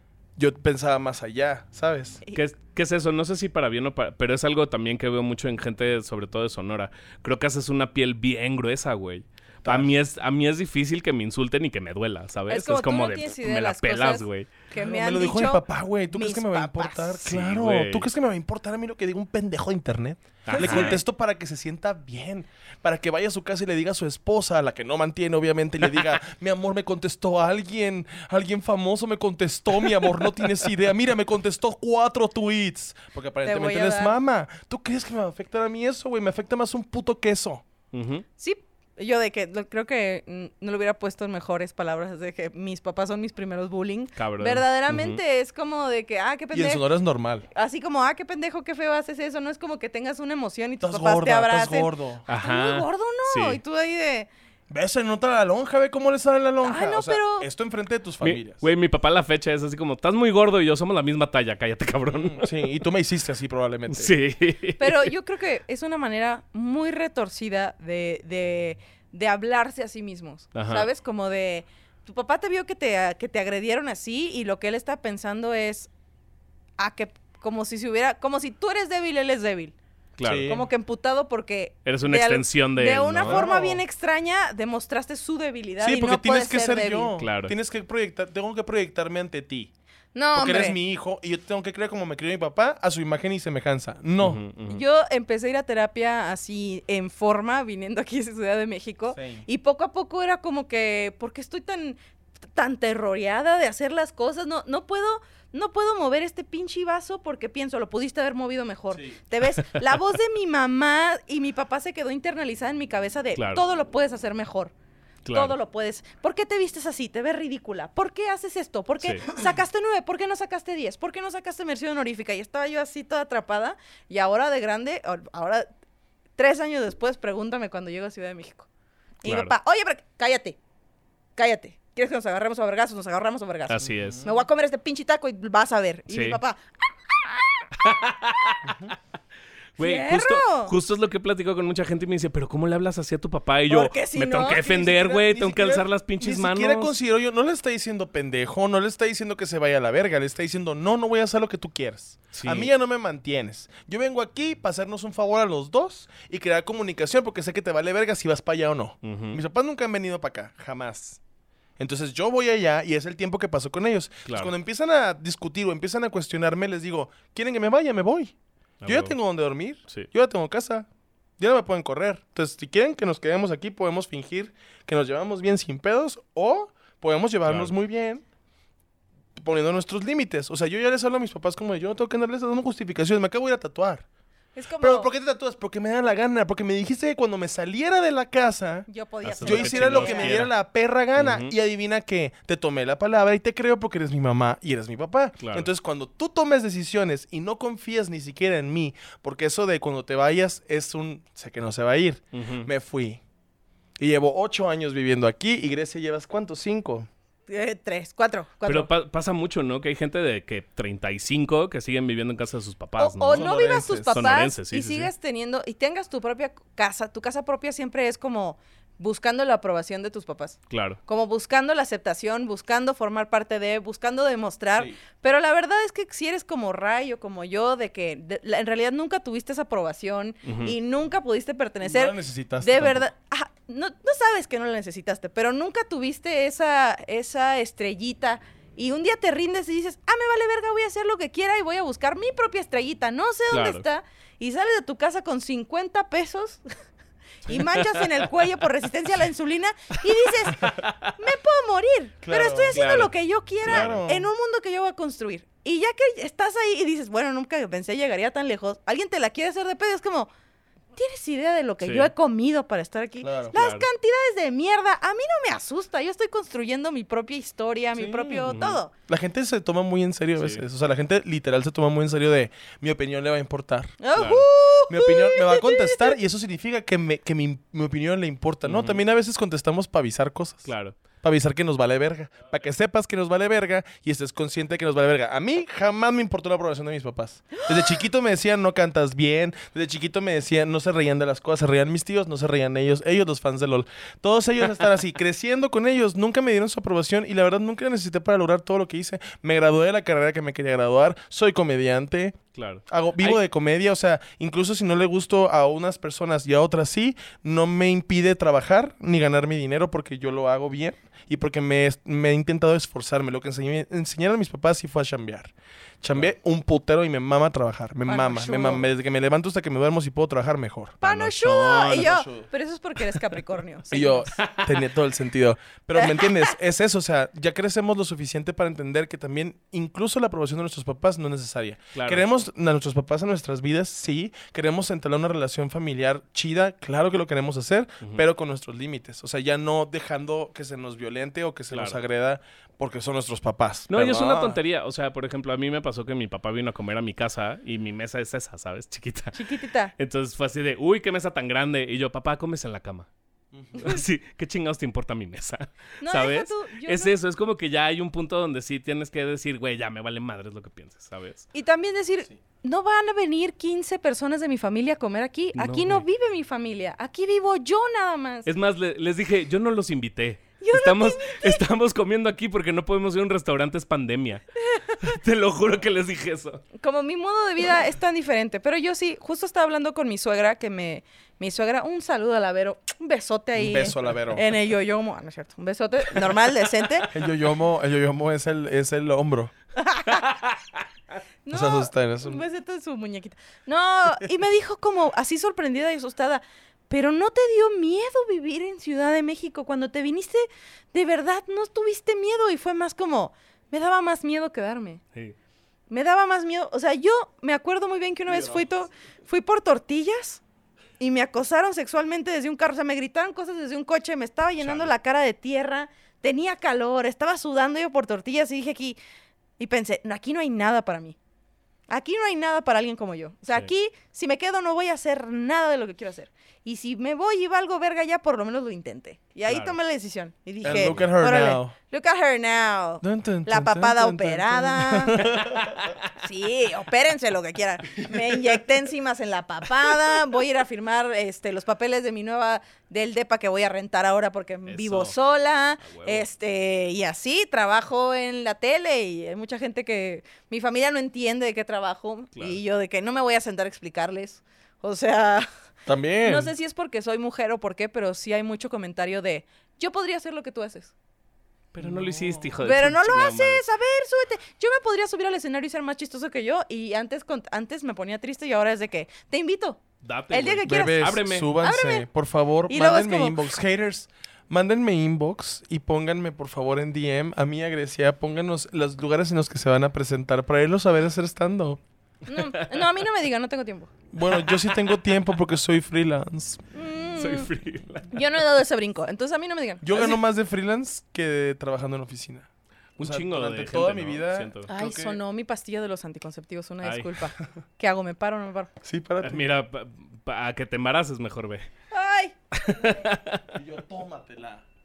Yo pensaba más allá, ¿sabes? Y- ¿Qué es, qué es eso? No sé si para bien o para... Pero es algo también que veo mucho en gente, sobre todo de Sonora. Creo que haces una piel bien gruesa, güey. A mí, es, a mí es difícil que me insulten y que me duela, ¿sabes? Es como, tú no de... tienes idea me de la las pelas, cosas güey. Que me me han lo dijo mi dicho. papá, güey. ¿Tú crees mis que me va a papás. importar? Sí, claro. güey. ¿Tú crees que me va a importar a mí lo que diga un pendejo de internet? Ajá. Le contesto para que se sienta bien. Para que vaya a su casa y le diga a su esposa, a la que no mantiene, obviamente, y le diga: Mi amor, me contestó alguien. Alguien famoso me contestó, mi amor. No tienes idea. Mira, me contestó cuatro tweets. Porque aparentemente a eres dar. mama. ¿Tú crees que me va a afectar a mí eso, güey? Me afecta más un puto queso. Ujú. Sí, yo de que lo- creo que mm, no lo hubiera puesto en mejores palabras de que mis papás son mis primeros bullying. Cabrón. Verdaderamente es como de que, ah, qué Y en pendejo. Sonora es normal. Así como, ah, qué pendejo, qué feo haces eso. No es como que tengas una emoción y tus Estás papás te gorda, estás abracen. gordo. Ajá. Ajá. muy gordo, ¿no? Sí. Y tú ahí de, Ves, se nota la lonja, ve cómo le sale la lonja. Ay, no, O sea, pero- Esto enfrente de tus Mi- familias. Güey, mi papá a la fecha es así como... Estás muy gordo y yo somos la misma talla. Cállate, cabrón. Sí, y tú me hiciste así probablemente. Sí. Pero yo creo que es una manera muy retorcida de, de, de hablarse a sí mismos. Ajá. ¿Sabes? Como de. Tu papá te vio que te, a- que te agredieron así y lo que él está pensando es a que como si se hubiera, como si tú eres débil, él es débil. Claro. Sí. Como que emputado porque Eres una al- extensión de él, una ¿no? forma Claro. bien extraña demostraste su debilidad Sí, y porque no tienes puedes que ser, débil. yo. Claro. Tienes que proyectar, tengo que proyectarme ante ti. No, Porque eres hombre. mi hijo y yo tengo que creer como me crió mi papá a su imagen y semejanza. No. Ujú, ujú. Yo empecé a ir a terapia así en forma, viniendo aquí a Ciudad de México. Same. Y poco a poco era como que, ¿por qué estoy tan, tan terroreada de hacer las cosas. No, no puedo. No puedo mover este pinche vaso porque pienso, lo pudiste haber movido mejor. Sí. Te ves, la voz de mi mamá y mi papá se quedó internalizada en mi cabeza de Claro. todo lo puedes hacer mejor. Claro. Todo lo puedes. ¿Por qué te vistes así? Te ves ridícula. ¿Por qué haces esto? ¿Por qué Sí. sacaste nueve? ¿Por qué no sacaste diez? ¿Por qué no sacaste mención honorífica? Y estaba yo así toda atrapada. Y ahora de grande, ahor- ahora tres años después, pregúntame cuando llego a Ciudad de México. Y mi Claro. papá, oye, pero cállate, cállate. ¿Quieres que nos agarremos a vergazos? Nos agarramos a vergazos. Así es. Me voy a comer este pinche taco y vas a ver. Y Sí. mi papá, Güey, ¡Fierro! justo, justo es lo que he platicado con mucha gente y me dice, pero ¿cómo le hablas así a tu papá? Y yo, Porque si me no, tengo que ni defender, siquiera- güey, ni tengo que siquiera- alzar las pinches manos. Ni siquiera considero yo, no le está diciendo pendejo, no le está diciendo que se vaya a la verga, le está diciendo, no, no voy a hacer lo que tú quieras. Sí. A mí ya no me mantienes. Yo vengo aquí para hacernos un favor a los dos y crear comunicación porque sé que te vale verga si vas para allá o no. Ujú. Mis papás nunca han venido para acá, jamás. Entonces yo voy allá y es el tiempo que pasó con ellos. Entonces, Claro. cuando empiezan a discutir o empiezan a cuestionarme, les digo, ¿quieren que me vaya? Me voy. A Yo ya huevo. tengo donde dormir. Sí. Yo ya tengo casa. Ya no me pueden correr. Entonces, si quieren que nos quedemos aquí, podemos fingir que nos llevamos bien sin pedos o podemos llevarnos Claro. muy bien poniendo nuestros límites. O sea, yo ya les hablo a mis papás como de, yo no tengo que andarles dando justificaciones. Me acabo de ir a tatuar. es como Pero ¿por qué te tatúas? Porque me da la gana. Porque me dijiste que cuando me saliera de la casa, yo podía Haces hacer yo lo que hiciera lo chingados que me quiera. diera la perra gana. Ujú. Y adivina que te tomé la palabra y te creo porque eres mi mamá y eres mi papá. Claro. Entonces, cuando tú tomes decisiones y no confías ni siquiera en mí, porque eso de cuando te vayas es un sé que no se va a ir. Ujú. Me fui. Y llevo ocho años viviendo aquí y Grecia llevas cuántos? Cinco. Eh, tres, cuatro, Pero cuatro. pa- pasa mucho, ¿no? Que hay gente de que 35 que siguen viviendo en casa de sus O, papás, ¿no? o no vivas tus Sonorenses. papás Sonorenses, sí, y sí, sí. sigas teniendo y tengas tu propia casa. Tu casa propia siempre es como buscando la aprobación de tus papás. Claro. Como buscando la aceptación, buscando formar parte de, buscando demostrar. Sí. Pero la verdad es que si eres como Ray o como yo, de que de- la- en realidad nunca tuviste esa aprobación Ujú. y nunca pudiste No la pertenecer. necesitaste. de tampoco. verdad, ajá, no, no sabes que no la necesitaste, pero nunca tuviste esa, esa estrellita. Y un día te rindes y dices, ah, me vale verga, voy a hacer lo que quiera y voy a buscar mi propia estrellita, no sé dónde Claro. está. Y sales de tu casa con 50 pesos y manchas en el cuello por resistencia a la insulina y dices, me puedo morir, pero Claro, estoy haciendo claro. lo que yo quiera Claro. en un mundo que yo voy a construir. Y ya que estás ahí y dices, bueno, nunca pensé llegaría tan lejos, alguien te la quiere hacer de pedo, es como, ¿tienes idea de lo que Sí. yo he comido para estar aquí? Claro. Las Claro. cantidades de mierda, a mí no me asusta, yo estoy construyendo mi propia historia, mi Sí, propio ujú. todo. La gente se toma muy en serio a Sí. veces. O sea, la gente literal se toma muy en serio de mi opinión le va a importar. Ujú. mi opinión me va a contestar y eso significa que, me- que mi, mi opinión le importa, ¿no? Ujú. También a veces contestamos para avisar cosas. Claro. Para avisar que nos vale verga. Para que sepas que nos vale verga y estés consciente de que nos vale verga. A mí jamás me importó la aprobación de mis papás. Desde chiquito me decían, no cantas bien. Desde chiquito me decían, no se reían de las cosas. Se reían mis tíos, no se reían ellos. Ellos, los fans de LOL. Todos ellos están así. creciendo con ellos, nunca me dieron su aprobación y la verdad nunca la necesité para lograr todo lo que hice. Me gradué de la carrera que me quería graduar. Soy comediante. Claro. Hago, vivo Ay. de comedia, o sea, incluso si no le gusto a unas personas y a otras sí, no me impide trabajar ni ganar mi dinero porque yo lo hago bien y porque me, es- me he intentado esforzarme. Lo que enseñé, enseñaron mis papás sí fue a chambear. Chambeé un putero y me mama trabajar, me mama, me Panochudo. mama. Desde que me levanto hasta que me duermo si puedo trabajar mejor. Panochudo. Y yo, Panochudo. pero eso es porque eres Capricornio. Y yo tenía todo el sentido. Pero ¿me entiendes? Es eso, o sea, ya crecemos lo suficiente para entender que también incluso la aprobación de nuestros papás no es necesaria. Claro. ¿Queremos a nuestros papás en nuestras vidas? Sí. ¿Queremos entablar una relación familiar chida? Claro que lo queremos hacer, pero con nuestros límites. O sea, ya no dejando que se nos violente o que se nos Claro. agreda porque son nuestros papás. No, y es una Perdón. tontería. O sea, por ejemplo, a mí me pasó que mi papá vino a comer a mi casa y mi mesa es esa, ¿sabes? Chiquita. Chiquitita. Entonces fue así de, uy, qué mesa tan grande. Y yo, papá, comes en la cama. Sí, ¿qué chingados te importa mi mesa? No, ¿Sabes? deja tú, yo es no- eso, es como que ya hay un punto donde sí tienes que decir, güey, ya me vale madres lo que pienses, ¿sabes? Y también decir, no van a venir 15 personas de mi familia a comer aquí. No, Aquí no, güey. vive mi familia. Aquí vivo yo nada más. Es más, le- les dije, yo no los invité. estamos, estamos comiendo aquí porque no podemos ir a un restaurante, es pandemia. Te lo juro que les dije eso. Como mi modo de vida es tan diferente. Pero yo sí, justo estaba hablando con mi suegra, que me. Mi suegra, un saludo a la Vero, un besote ahí. Un beso a la Vero. En el yoyomo, Ah, no es cierto. Un besote normal, decente. El yoyomo, el yoyomo es el, es el hombro. No, pues, se asustan, es un- un besito en su muñequita. No, y me dijo como así sorprendida y asustada. Pero no te dio miedo vivir en Ciudad de México. Cuando te viniste, de verdad no tuviste miedo y fue más como, me daba más miedo quedarme. Sí. Me daba más miedo. O sea, yo me acuerdo muy bien que una vez fui, to- fui por tortillas y me acosaron sexualmente desde un carro. O sea, me gritaron cosas desde un coche, me estaba llenando la cara de tierra, tenía calor, estaba sudando yo por tortillas y dije aquí. Y pensé, no, aquí no hay nada para mí. Aquí no hay nada para alguien como yo. O sea, Sí. aquí, si me quedo, no voy a hacer nada de lo que quiero hacer. Y si me voy y valgo verga, ya por lo menos lo intenté. Y ahí Claro. tomé la decisión. Y dije, And look at her "Órale, now." Look at her now. Dun, dun, La dun, dun, papada dun, dun, operada. Sí, opérense lo que quieran. Me inyecté enzimas en la papada. Voy a ir a firmar este, los papeles de mi nueva del DEPA que voy a rentar ahora porque vivo sola. huevo. Este, y así trabajo en la tele y hay mucha gente que mi familia no entiende de qué trabajo Claro. y yo de que no me voy a sentar a explicarles. O sea, Em. También. no sé si es porque soy mujer o por qué, pero sí hay mucho comentario de yo podría hacer lo que tú haces. Pero no, lo hiciste, hijo de Pero tu no lo chingada haces, "Pues, a ver, súbete. Yo me podría subir al escenario y ser más chistoso que yo. Y antes, con- antes me ponía triste y ahora es de que te invito. madre. Date, El día güey. que quieras. Bebés, Ábreme. súbanse. Ábreme. Por favor, Y luego es mándenme como- inbox. Haters, mándenme inbox y pónganme, por favor, en DM a mí, a Grecia. Pónganos los lugares en los que se van a presentar para irlos a ver hacer stand-up. No, no, a mí no me digan, no tengo tiempo. Bueno, yo sí tengo tiempo porque soy freelance. Mm, Soy freelance. yo no he dado ese brinco, entonces a mí no me digan. Yo gano más de freelance que de trabajando en oficina. Un O sea, chingo de durante gente, toda mi ¿no? vida- Siento. Ay, creo que- sonó mi pastilla de los anticonceptivos, una Ay. disculpa. ¿Qué hago? ¿Me paro o no me paro? Sí, para ti. Mira, pa- pa- a que te embaraces mejor, ve. Ay, yo, tómatela.